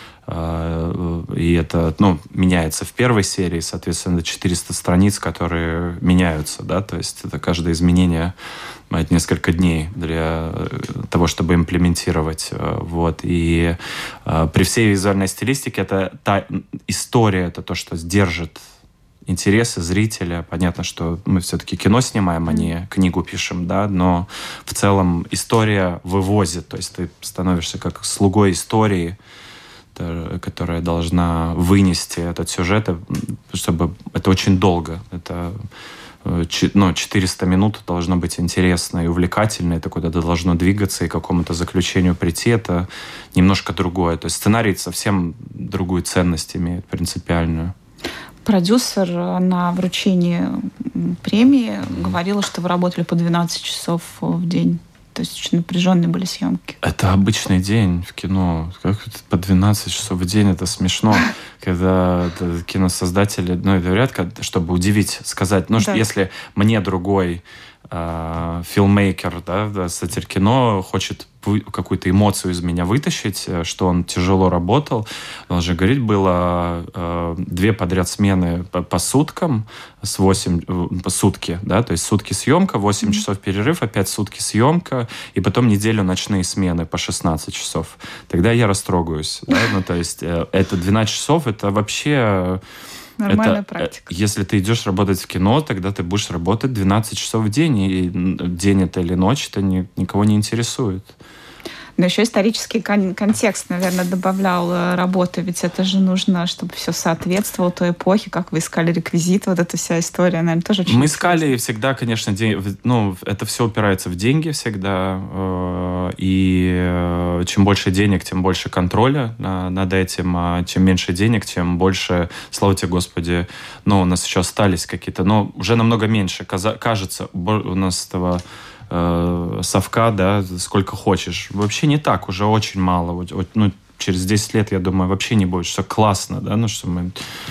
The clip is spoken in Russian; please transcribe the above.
и это, ну, меняется в первой серии, соответственно, 400 страниц, которые меняются, да, то есть это каждое изменение занимает несколько дней для того, чтобы имплементировать. Вот. И при всей визуальной стилистике это та история, это то, что сдержит интересы зрителя. Понятно, что мы все-таки кино снимаем, а не книгу пишем, да, но в целом история вывозит, то есть ты становишься как слугой истории, которая должна вынести этот сюжет, э, чтобы это очень долго, это э, ну, 400 минут должно быть интересно и увлекательно, это куда-то должно двигаться и к какому-то заключению прийти, это немножко другое. То есть сценарий совсем другую ценность имеет, принципиальную продюсер на вручении премии говорила, что вы работали по 12 часов в день. То есть очень напряженные были съемки. Это обычный день в кино. Как по 12 часов в день это смешно, когда киносоздатели, ну, говорят, чтобы удивить, сказать, ну, да. если мне другой э, филмейкер, да, да, сатир кино хочет какую-то эмоцию из меня вытащить, э, что он тяжело работал. Он же говорить было э, две подряд смены по, по суткам с 8 э, по сутки, да, то есть сутки съемка, 8 mm-hmm. часов перерыв, опять сутки съемка, и потом неделю ночные смены по 16 часов. Тогда я растрогаюсь, да, ну, то есть э, это 12 часов, это вообще Нормальная это, практика. Если ты идешь работать в кино, тогда ты будешь работать 12 часов в день, и день это или ночь, это ни, никого не интересует. Но еще исторический кон- контекст, наверное, добавлял э, работы, ведь это же нужно, чтобы все соответствовало той эпохе, как вы искали реквизит, вот эта вся история, наверное, тоже очень Мы искали всегда, конечно, день, ну, это все упирается в деньги всегда, э, и э, чем больше денег, тем больше контроля над этим, а чем меньше денег, тем больше, слава тебе, Господи, ну, у нас еще остались какие-то, но уже намного меньше, кажется, у нас этого э, совка, да, сколько хочешь. Вообще не так, уже очень мало. Ну, через 10 лет, я думаю, вообще не будет, что классно, да, ну, что мы